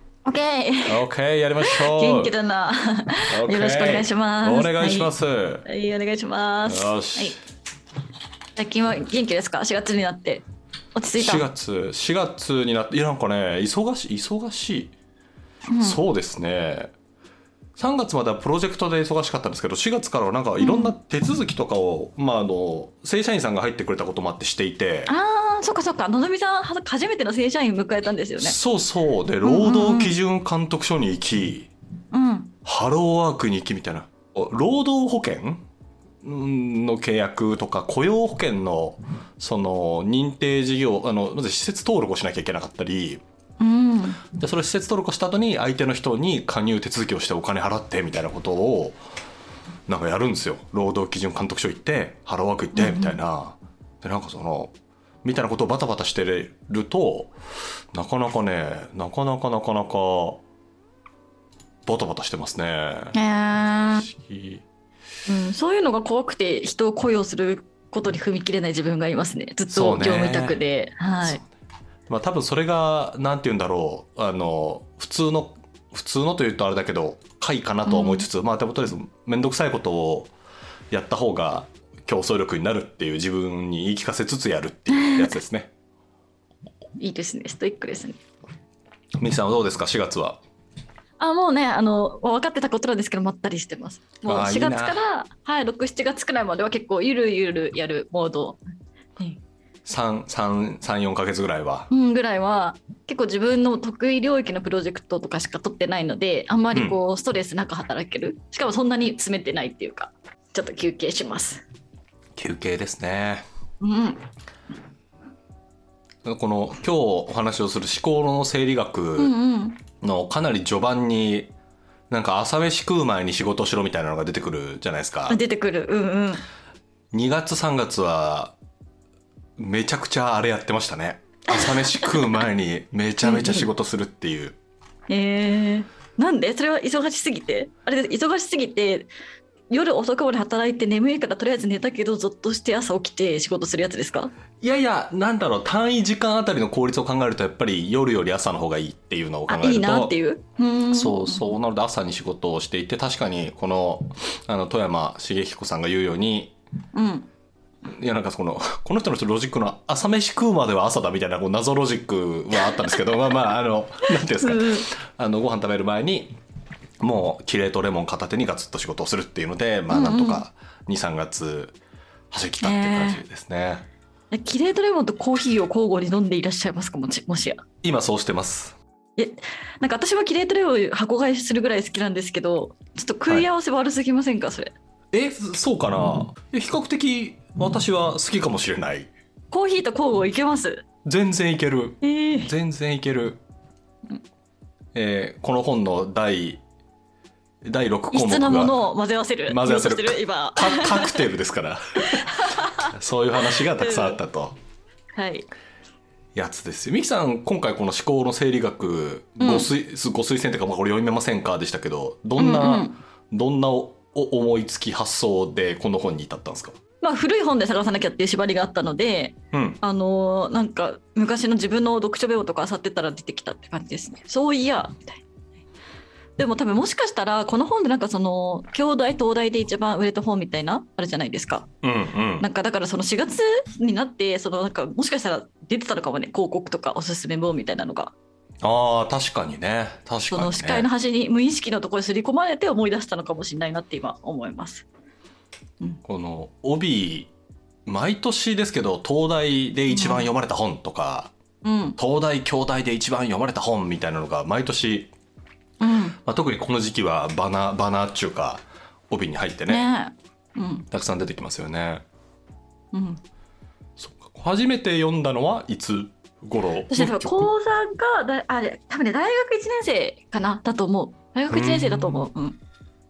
OK、やりましょう。元気だな。 OK よろしくお願いします。お願いします。はい。はい、お願いします。よしはい。最近は元気ですか ?4 月になって。落ち着いた。 4月4月になっていやなんかね忙しい忙しい、そうですね3月まではプロジェクトで忙しかったんですけど4月からはなんかいろんな手続きとかを、まあ、あの正社員さんが入ってくれたこともあってしていて、ああ、そっかそっか。のぞみさん、は初めての正社員迎えたんですよね。そうそうで労働基準監督署に行き、うん。ハローワークに行きみたいなお労働保険うんの契約とか雇用保険のその認定事業あのまず施設登録をしなきゃいけなかったりうん。でそれを施設登録をした後に相手の人に加入手続きをしてお金払ってみたいなことをなんかやるんですよ労働基準監督署行ってハローワーク行ってみたいな、でなんかそのみたいなことをバタバタしてるとなかなかねなかなかなかなかバタバタしてますね。えー不思議うん、そういうのが怖くて人を雇用することに踏み切れない自分がいますね。ずっそうとね業務委託で。はそうい。まあ多分それがなんて言うんだろうあの普通の普通のというとあれだけど会かなとは思いつつ、まあでもとりあえず面倒くさいことをやった方が競争力になるっていう自分に言い聞かせつつやるっていうやつです ね。いいですね。ストイックですね。みきさんはどうですか4月は。あもうねあの分かってたことなんですけどまったりしてますもうあー4いい月なからはい67月くらいまでは結構ゆるゆるやるモード、はい334ヶ月ぐらいは。うん、ぐらいは結構自分の得意領域のプロジェクトとかしか取ってないのであんまりこう、ストレスなく働けるしかもそんなに詰めてないっていうかちょっと休憩します休憩ですね。うんこの今日お話をする思考の整理学、うんうんのかなり序盤になんか朝飯食う前に仕事しろみたいなのが出てくるじゃないですかあ出てくるうんうん2月3月はめちゃくちゃあれやってましたね朝飯食う前にめちゃめちゃ仕事するっていうえー、なんでそれは忙しすぎてあれ忙しすぎて夜遅くまで働いて眠いからとりあえず寝たけどゾッとして朝起きて仕事するやつですかいやいやなんだろう単位時間あたりの効率を考えるとやっぱり夜より朝の方がいいっていうのを考あえるといいなっていううんそうそうなので朝に仕事をしていて確かにこのあの富山茂彦さんが言うようにうんいやなんかこのこの人のロジックの朝飯食うまでは朝だみたいなこう謎ロジックはあったんですけどまあまああのなんていうんですか、うんあのご飯食べる前にもうキレートレモン片手にガツッと仕事をするっていうのでまあうんうなんんとか23月走り切ったっていう感じですね、えキレートレモンとコーヒーを交互に飲んでいらっしゃいますかもしもしや今そうしてますなんか私もキレートレモン箱買いするぐらい好きなんですけどちょっと食い合わせ悪すぎませんか、それえそうかな、いや比較的私は好きかもしれないコーヒーと交互いけます全然いけるえー、全然いける、えーこの本の第第6異項目質なもがのを混ぜ合わせる混ぜ合わせる言おうとしてる今カカクテルですから そういう話がたくさんあったとはいやつですよ。ミキさん今回この思考の生理学ご推,、ご推薦というか、まあ、これ読めませんかでしたけどどんな、うんうんどんなおお思いつき発想でこの本に至ったんですか、まあ古い本で探さなきゃっていう縛りがあったのでうん、あのーなんか昔の自分の読書メモとか漁ってたら出てきたって感じですね。そういやみたいな。でも多分もしかしたらこの本でなんかその京大東大で一番売れた本みたいなあるじゃないですか。うんうんなんかだからその4月になってそのなんかもしかしたら出てたのかもね広告とかおすすめ本みたいなのがあー確かにね確そかに、のね、視界の端に無意識のところに刷り込まれて思い出したのかもしれないなって今思います。この帯毎年ですけど東大で一番読まれた本とか、うん、東大京大で一番読まれた本みたいなのが毎年、うん、まあ、特にこの時期はバナバナっていうか帯に入ってねねえ、うん、たくさん出てきますよね。うん。そっか初めて読んだのはいつ頃私は高三かだあれ多分ね大学一年生かなだと思う大学一年生だと思う、うん